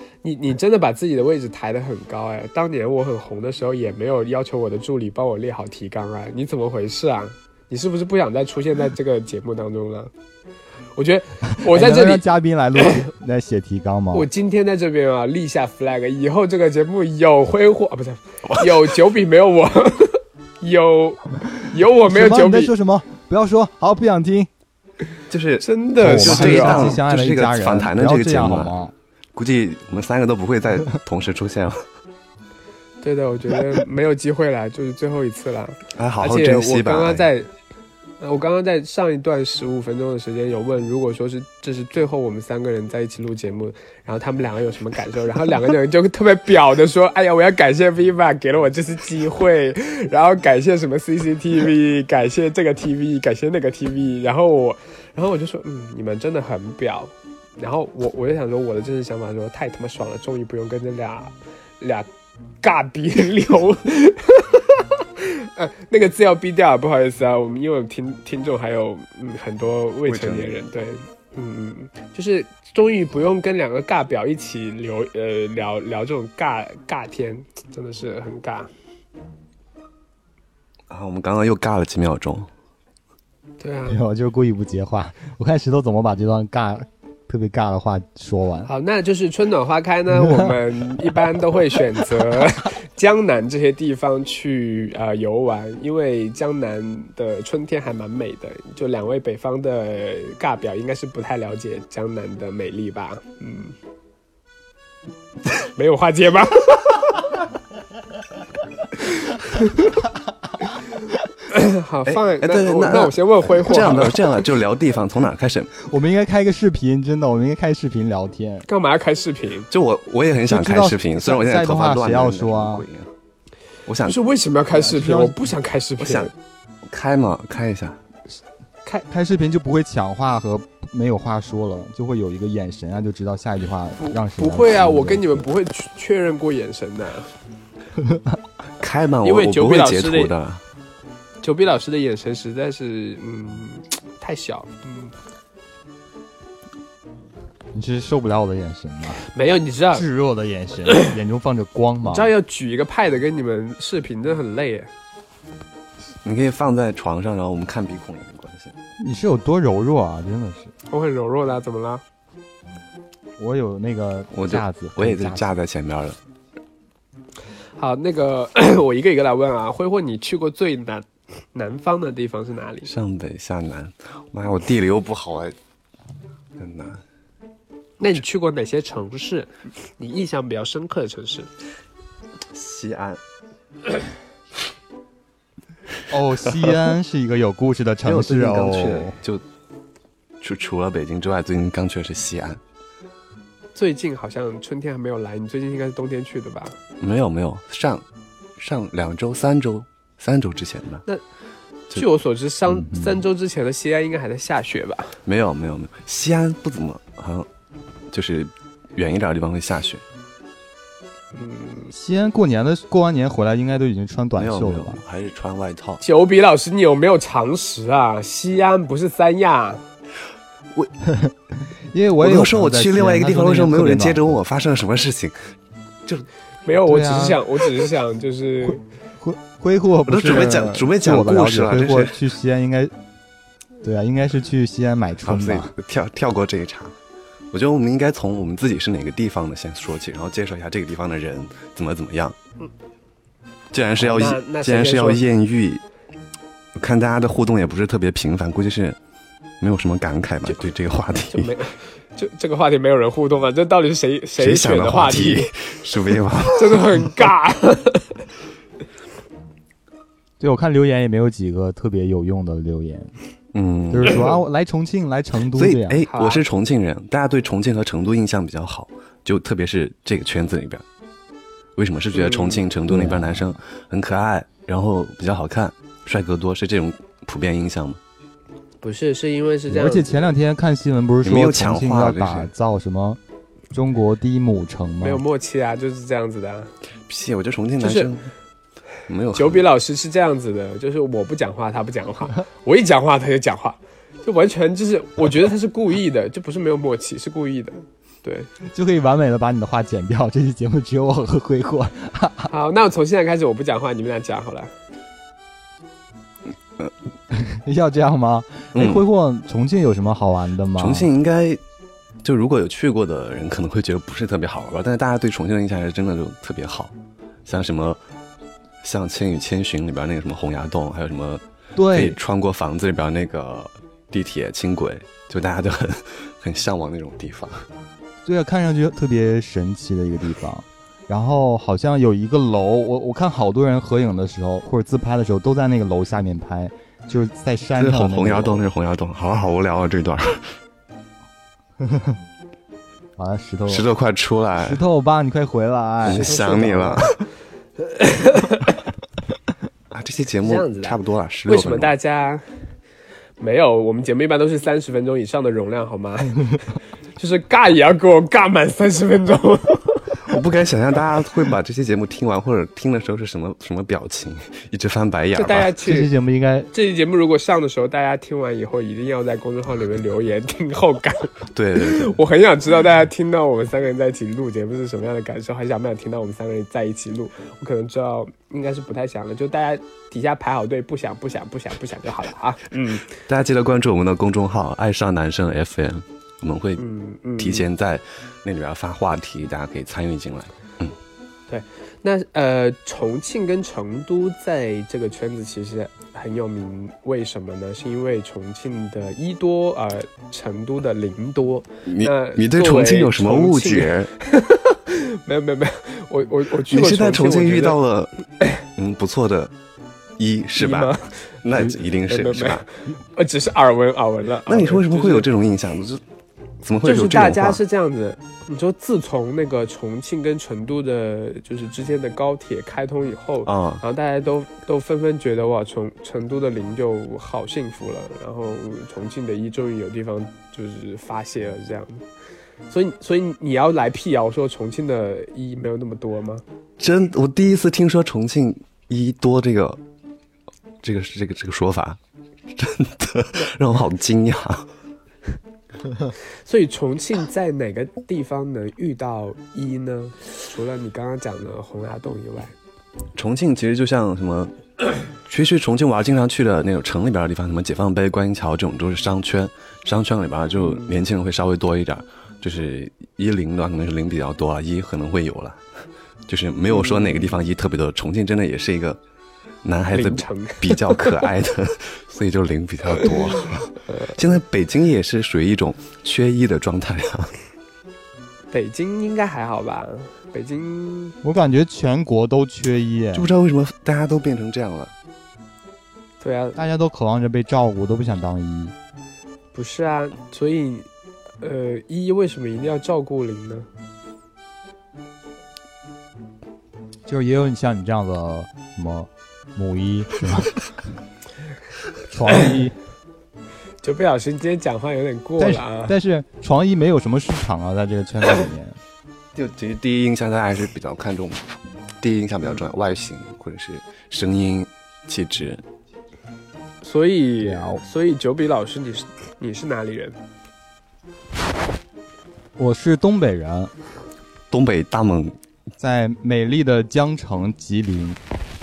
你你真的把自己的位置抬得很高哎。当年我很红的时候，也没有要求我的助理帮我列好提纲啊，你怎么回事啊？你是不是不想再出现在这个节目当中了？我觉得我在哎这能里让嘉宾来录 来写提纲吗？我今天在这边啊立下 flag，以后这个节目有挥霍啊，不是有九比没有我， 有有我没有什么九你在比，说什么？不要说，好，不想听。就 是真哦我的们是还这是这样。样啊相亲相爱的就是这个家人，反弹的不这要个这样节目啊好吗？估计我们三个都不会再同时出现了，对的，我觉得没有机会了，就是最后一次了。哎，好而好且珍惜我吧。哎刚刚在，呃我刚刚在上一段十五分钟的时间有问，如果说是这是最后我们三个人在一起录节目，然后他们两个有什么感受？然后两个人就特别表的说：“哎呀，我要感谢 Viva 给了我这次机会，然后感谢什么 CCTV，感谢这个 TV，感谢那个 TV。”然后我，然后我就说：“嗯，你们真的很表。”然后我我就想说，我的真实想法说太他妈爽了，终于不用跟这俩俩尬逼 聊那个字要逼掉，不好意思啊，我们因为我们听听众还有嗯很多未成年人，对，嗯，嗯嗯就是终于不用跟两个尬表一起聊呃聊聊这种尬尬天，真的是很尬。啊，我们刚刚又尬了几秒钟，对啊没，有，就是故意不接话。我看石头怎么把这段尬、特别尬的话说完。好，那就是春暖花开 呢，我们一般都会选择 江南这些地方去呃游玩，因为江南的春天还蛮美的。就两位北方的尬表应该是不太了解江南的美丽吧？嗯， 没有话接吧？ 好，哎放哎那对我那哎那我先问挥霍这样好的了这样的就聊地方，从哪儿开始？我们应该开个视频，真的，我们应该开视频聊天。干嘛要开视频？就我我也很想开视频，就知虽道然我现在头发乱下一段话谁要说啊了，我想不是为什么要开视是频？要我不想开视频。我想开嘛，开一下。开视频就不会抢话和没有话说了，就会有一个眼神啊，就知道下一句话让谁 不来会啊，接我跟你们不会确确认过眼神的。开嘛，因我为我九不比会老师截的图的，九比老师的眼神实在是，嗯，太小。嗯，你是受不了我的眼神吗？没有，你知啊道，你炙热的眼神， 眼中放着光芒知。道要举一个 pad 跟你们视频，真的很累耶。你可以放在床上，然后我们看鼻孔也没关系。你是有多柔弱啊？真的是，我很柔弱的啊，怎么了？我有那个我就架子，我也是架子。架在前面了。好，那个 我一个一个来问啊。挥霍，你去过最南南方的地方是哪里？上北下南，妈呀，我地理又不好哎，真的。那你去过哪些城市？你印象比较深刻的城市？西安，哦，西安是一个有故 事的因为我城最市近哦刚去，。就除除了北京之外，最近刚去的是西安。最近好像春天还没有来，你最近应该是冬天去的吧？没有没有，上上两周、三周、三周之前吧。就据我所知，三三周之前的西安应该还在下雪吧？没有没有没有，西安不怎么好像就是远一点的地方会下雪。西安过年的过完年回来，应该都已经穿短没有袖没了有吧？还是穿外套。九比老师，你有没有常识啊？西安不是三亚，因为我我也有都说我朋友在去西另外一个安地方，为什么没有人接？他说那边特别着冷我？发生了什么 事情？没有，我只对啊是想，我只是想，就是挥挥霍不我都是准备 讲准备据讲我的了故事解，了挥真霍是去西安应该，对啊，应该是去西安买好，春所以吧。跳跳过这一茬。我觉得我们应该从我们自己是哪个地方的先说起，然后介绍一下这个地方的人怎么怎么样。既然是要那那既谁先然是要说艳遇，我看大家的互动也不是特别频繁，估计是没有什么感慨吧？对这个话就题，没，就这个话题没有人互动啊，这到底是 谁 选谁想的话题？是威 娃？ 真的很 尬。对，我看留言也没有几个特别有用的 留言，嗯，就是说啊，我来重庆，来成都所这以样。哎，好啊我是重庆人，大家对重庆和成都印象比较好，就特别是这个圈子里边，为什么是觉得重庆、成都那边男生很可爱，然后比较好看，帅哥多，是这种普遍印象吗？不是，是因为是这样，而且前两天看新闻不是你没说有强重庆化要这是打造什么中国第一母城吗没？有默契啊，就是这样子的啊、屁，我觉得重庆男生没有九比老师是这样子的，就是我不讲话，他不讲话，我一讲话他就讲话，就完全就是，我觉得他是故意的，就不是没有默契，是故意的。对，就可以完美的把你的话剪掉。这期节目只有我和挥霍。好，那我从现在开始我不讲话，你们俩讲好了。要这样吗？哎，嗯挥霍，重庆有什么好玩的吗？重庆应该就如果有去过的人可能会觉得不是特别好玩吧，但是大家对重庆的印象还是真的就特别好，像什么像《千与千寻》里边那个什么洪崖洞，还有什么可以对，穿过房子里边那个地铁轻轨，就大家都很 很向往那种地方。对啊，看上去特别神奇的一个地方。然后好像有一个楼，我我看好多人合影的时候或者自拍的时候都在那个楼下面拍，就是在山这是上洪的那个洪崖楼洞，那是洪崖洞，好好无聊啊！这一段哦完了石头石头快出来石，头吧，你快回哎来！嗯想你了。 啊，这期节目这样子的差不多了，十为六什么分大钟。家没有？我们节目一般都是三十分钟以上的容量，好吗？ 就是尬也要给我尬满三十分钟。我不敢想象大家会把这期节目听完，或者听的时候是什么什么表情， 一直翻白眼就儿大家吧。这期去节目应该这期节目如果上的时候，大家听完以后一定要在公众号里面留言听后感。 对对对，我很想知道大家听到我们三个人在一起录节目是什么样的感受，还想不想听到我们三个人在一起录？我可能知道应该是不太想了，就大家底下排好队，不想不想不想不想就好了啊。嗯大家记得关注我们的公众号“爱上男生 FM”，我们会嗯嗯，提前在那里边发话题，大家可以参与进来。那呃，重庆跟成都在这个圈子其实很有名，为什么呢？是因为重庆的一多，呃，成都的零多。你那你对作为重庆有什么误解？没有没有没有，我我我去你过是在重庆庆我觉遇得哎到了嗯不错的一是一吧吗？ 嗯那一定没是没是吧？ 呃，只是耳闻耳闻了。那你说为什么会有这？这种印象？就怎么会就有是这大种家话？是这样子，你说自从那个重庆跟成都的，就是之间的高铁开通以后，啊然，后大家都都纷纷觉得哇，成成都的零就好幸福了，然后重庆的一终于有地方就是发泄了这样。所以，所以你要来辟谣说重庆的一没有那么多吗？真我第一次听说重庆一多这个这个这个这个说法，真的 让我好惊讶。所以重庆在哪个地方能遇到一呢？除了你刚刚讲的洪崖洞以外，重庆其实就像什么，其实重庆玩经常去的那种城里边的地方，什么解放碑、观音桥这种都是商圈，商圈里边就年轻人会稍微多一点儿，就是一零的话可能是零比较多啊，一可能会有了，就是没有说哪个地方一特别多。重庆真的也是一个男孩子零城，比较可爱的， 所以就零比较 多。现在北京也是属于一种缺一的状态啊，北京应该还好吧？北京我感觉全国都缺一，就不知道为什么大家都变成这样了。对啊，大家都渴望着被照顾，都不想当一。不是啊，所以，呃，一为什么一定要照顾零呢？就是也有你像你这样的什么母一是吧？ 床一，九贝老师，你今天讲话有点过但了是啊！但是床一没有什么市场啊，在这个圈子里面，就其实第一印象大家还是比较看重，第一印象比较重要，外形或者是声音、气质。所以了，所以九比老师，你是你是哪里人？我是东北人，东北大猛在美丽的江城吉林。